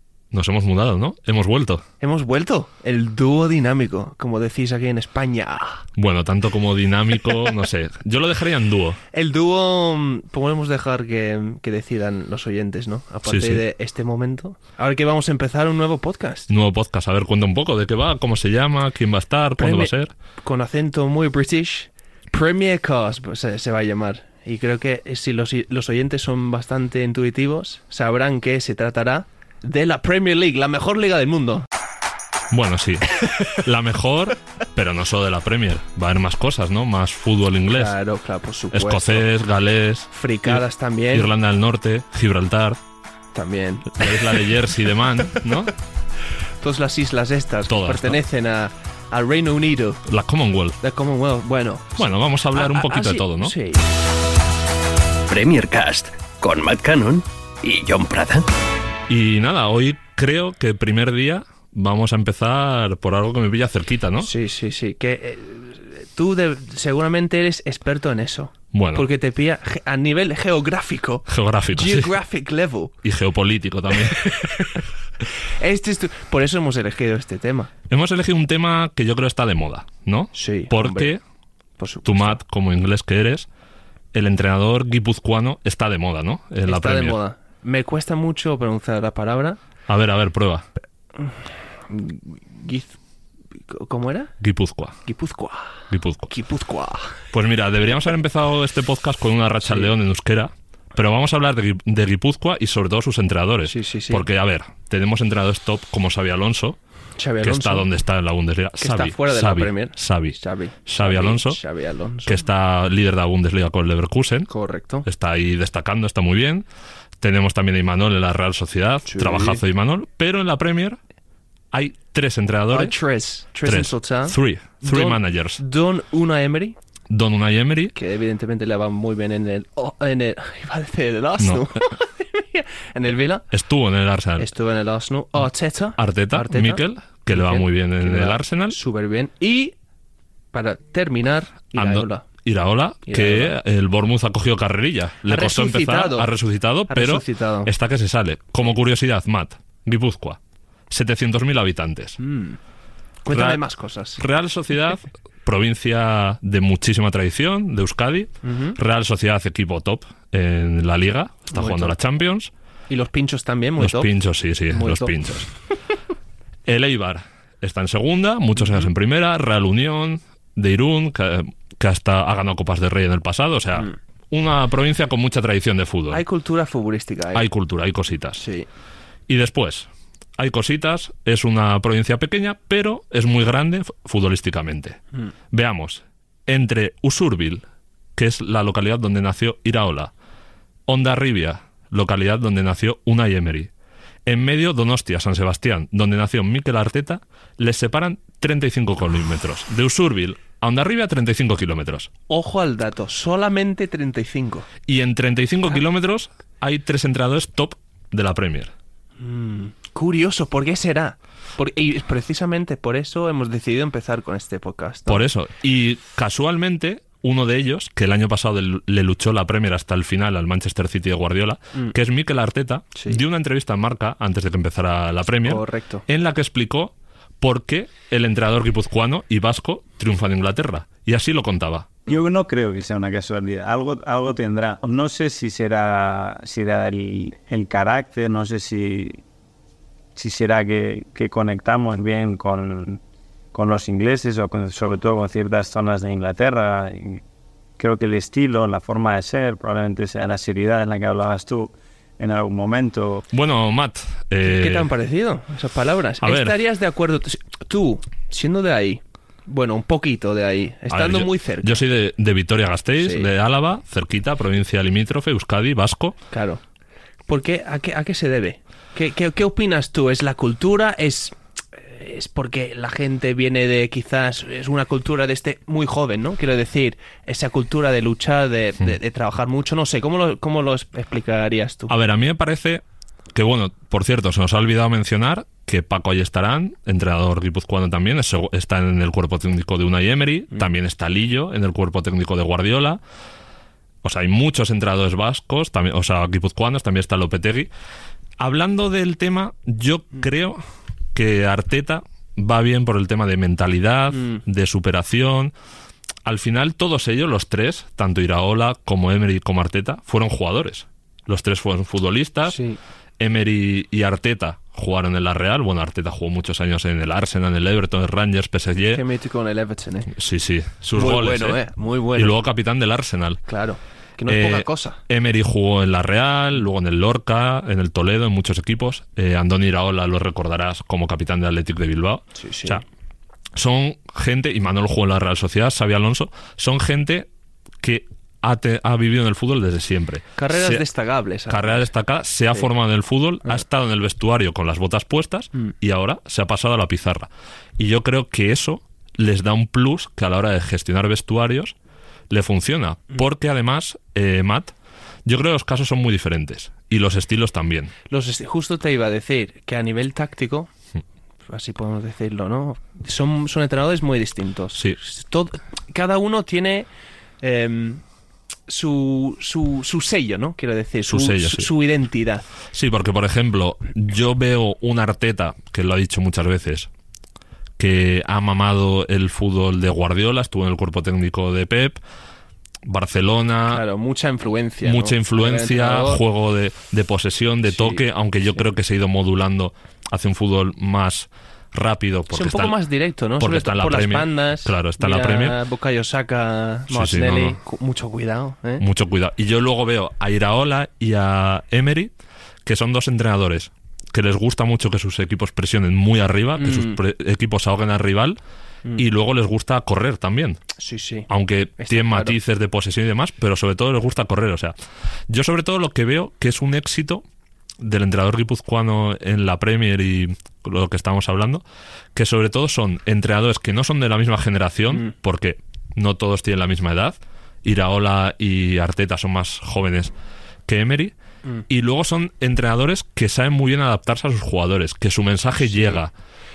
nos hemos mudado, ¿no? Hemos vuelto. Hemos vuelto. El dúo dinámico, como decís aquí en España. Bueno, tanto como dinámico, no sé. Yo lo dejaría en dúo. El dúo mm, podemos dejar que, que decidan los oyentes, ¿no? A partir sí. de este momento. Ahora que vamos a empezar un nuevo podcast. Nuevo podcast, a ver, cuenta un poco de qué va, cómo se llama, quién va a estar, cuándo va a Premier- ser. Con acento muy british. Premier Cars pues, se, se va a llamar. Y creo que eh, si los, los oyentes son bastante intuitivos, sabrán que se tratará de la Premier League, la mejor liga del mundo. Bueno, sí. La mejor, pero no solo de la Premier. Va a haber más cosas, ¿no? Más fútbol inglés. Claro, claro, por supuesto. Escocés, galés, Fricadas también. Irlanda del Norte, Gibraltar, También. la isla de Jersey de Man, ¿no? Todas las islas estas Todas, que pertenecen a, al Reino Unido, La Commonwealth. la Commonwealth. Bueno, Bueno, vamos a hablar a- un a- poquito así- de todo, ¿no? Ah, Sí. Premier Cast con Matt Cannon y John Prada. Y nada, hoy creo que primer día vamos a empezar por algo que me pilla cerquita, ¿no? Sí, sí, sí. Que eh, tú de- seguramente eres experto en eso. Bueno. Porque te pilla ge- a nivel geográfico. Geográfico, sí. Geographic level. Y geopolítico también. Este es tu- Por eso hemos elegido este tema. Hemos elegido un tema que yo creo está de moda, ¿no? Sí, Porque hombre. Por tú, supuesto. Matt, como inglés que eres, el entrenador guipuzcoano está de moda, ¿no? En la Está de Premier. moda. Me cuesta mucho pronunciar la palabra. A ver, a ver, prueba. Guiz- ¿Cómo era? Guipúzcoa. Guipúzcoa. Guipúzcoa. Guipúzcoa. Pues mira, deberíamos haber empezado este podcast con una racha al león en euskera, pero vamos a hablar de, Gui- de Guipúzcoa y sobre todo sus entrenadores. Sí, sí, sí. Porque, a ver, tenemos entrenadores top como Xavi Alonso, Xavi que Alonso. está donde está en la Bundesliga. Que Xavi, está fuera de Xavi, la Premier. Xavi. Xavi. Xavi Alonso, Xavi Alonso. que está líder de la Bundesliga con Leverkusen. Correcto. Está ahí destacando, está muy bien. Tenemos también a Imanol en la Real Sociedad, Sí. trabajazo de Imanol, pero en la Premier hay tres entrenadores. Ah, tres. Tres, en tres. total. Three. Three ah. Don- managers. Don Una Emery, Don Unai Emery, que evidentemente le va muy bien en el. oh, en el iba a decir en el Arsenal. Madre mía. en el Vila. estuvo en el Arsenal. Estuvo en el Arsenal. Oh, Arteta. Arteta, Mikel, que le va muy bien en el Arsenal. Súper bien. Y para terminar, Ando- Iraola. Iraola, que el Bournemouth ha cogido carrerilla. Le Ha costó empezar, resucitado. ha resucitado, Ha pero resucitado. está que se sale. Como curiosidad, Matt, Guipúzcoa, 700.000 habitantes. Mm. Cuéntame Ra- más cosas. Real Sociedad, provincia de muchísima tradición, de Euskadi. Real Sociedad, equipo top en la liga, está Muy jugando top. la Champions. Y los pinchos también, muy los top. pinchos, sí, sí, Muy los top. pinchos. El Eibar está en segunda, muchos años en primera, Real Unión, de Irún, que, que hasta ha ganado Copas de Rey en el pasado, o sea, una provincia con mucha tradición de fútbol. Mm. Hay cultura futbolística. ahí. Hay cultura, hay cositas. Sí. Y después, hay cositas, es una provincia pequeña, pero es muy grande f- futbolísticamente. Veamos, entre Usurbil, que es la localidad donde nació Iraola, Ondarribia, localidad donde nació Unai Emery, en medio Donostia, San Sebastián, donde nació Mikel Arteta, les separan 35 kilómetros. De Usurbil a Ondarribia, 35 kilómetros. Ojo al dato, solamente 35. Y en 35 kilómetros hay tres entrenadores top de la Premier. Curioso, ¿por qué será? Por- y precisamente por eso hemos decidido empezar con este podcast. ¿no? Por eso. Y casualmente, uno de ellos, que el año pasado le- le luchó la Premier hasta el final al Manchester City de Guardiola, que es Mikel Arteta, Mm. Sí. dio una entrevista en Marca antes de que empezara la Premier, Correcto. en la que explicó por qué el entrenador guipuzcoano y vasco triunfa en Inglaterra. Y así lo contaba. Yo no creo que sea una casualidad, algo, algo tendrá. No sé si será, será el, el carácter, no sé si, si será que, que conectamos bien con, con los ingleses o con- sobre todo con ciertas zonas de Inglaterra. Y creo que el estilo, la forma de ser, probablemente sea la seriedad en la que hablabas tú en algún momento. Bueno, Matt, eh, ¿Qué te han parecido esas palabras? a ver. ¿Estarías de acuerdo t- tú, siendo de ahí? Bueno, un poquito de ahí, a ver, estando yo- muy cerca. Yo soy de, de Vitoria-Gasteiz, Sí. de Álava, cerquita, provincia limítrofe, Euskadi, Vasco. Claro. ¿Por qué? ¿A qué, a qué se debe? ¿Qué, qué, qué opinas tú? ¿Es la cultura? ¿Es, ¿Es porque la gente viene de quizás... Es una cultura de este muy joven, ¿no? Quiero decir, esa cultura de luchar, de, de- de trabajar mucho, no sé, ¿cómo lo, cómo lo explicarías tú? A ver, a mí me parece que, bueno, por cierto, se nos ha olvidado mencionar que Paco Ayestarán, entrenador guipuzcoano también, es seg- está en el cuerpo técnico de Unai Emery, también está Lillo en el cuerpo técnico de Guardiola. O sea, hay muchos entrenadores vascos, también, o sea, guipuzcoanos, también está Lopetegui. Hablando del tema, yo Mm. creo que Arteta va bien por el tema de mentalidad, Mm. de superación. Al final, todos ellos, los tres, tanto Iraola como Emery como Arteta, fueron jugadores. Los tres fueron futbolistas. Sí. Emery y Arteta jugaron en la Real. Bueno, Arteta jugó muchos años en el Arsenal, en el Everton, en Rangers, Qué PSG. mítico en el Everton, ¿eh? Sí, sí, sus Muy goles. bueno, ¿eh? ¿eh? Muy bueno. Y luego capitán del Arsenal. Claro. Que no Eh, es poca cosa. Emery jugó en la Real, luego en el Lorca, en el Toledo, en muchos equipos. Eh, Andoni Iraola lo recordarás como capitán del Athletic de Bilbao. Sí, sí. O sea, son gente, y Manuel jugó en la Real Sociedad, Xavi Alonso, son gente que ha, te- ha vivido en el fútbol desde siempre. Carreras Se- destacables. ¿sabes? carrera destacada, se ha formado en el fútbol, ha estado en el vestuario con las botas puestas y ahora se ha pasado a la pizarra. Y yo creo que eso les da un plus que a la hora de gestionar vestuarios le funciona. Porque además, eh, Matt, yo creo que los casos son muy diferentes y los estilos también. Los est- justo te iba a decir que a nivel táctico, así podemos decirlo, ¿no? Son, son entrenadores muy distintos. Sí. Tod- cada uno tiene em, su, su, su sello, ¿no? Quiero decir, Su sello, sí. su identidad. Sí, porque por ejemplo, yo veo un Arteta, que lo ha dicho muchas veces, que ha mamado el fútbol de Guardiola, estuvo en el cuerpo técnico de Pep, Barcelona, Claro, mucha influencia. Ah. mucha ¿no? Del influencia, entrenador. juego de, de posesión, de Sí, toque, aunque yo creo que se ha ido modulando hacia un fútbol más rápido. Sí, Porque un poco está- más directo, ¿no? porque Sobre está todo en la por las Premier. bandas. Claro, está en la mira Premier. Bukayo Saka, Sí, sí, no, Martinelli, no. cu- mucho cuidado, ¿eh? Mucho cuidado. Y yo luego veo a Iraola y a Emery, que son dos entrenadores que les gusta mucho que sus equipos presionen muy arriba, que sus Mm. pre- equipos ahoguen al rival, Mm. y Ah. luego les gusta correr también. Sí, sí. aunque tienen claro. matices de posesión y demás, pero sobre todo les gusta correr. O sea, yo sobre todo lo que veo que es un éxito del entrenador guipuzcoano en la Premier y lo que estamos hablando, que sobre todo son entrenadores que no son de la misma Mm. generación, porque no todos tienen la misma edad. Iraola y Arteta son más jóvenes que Emery. Mm. Y luego son entrenadores que saben muy bien adaptarse a sus jugadores, que su mensaje llega,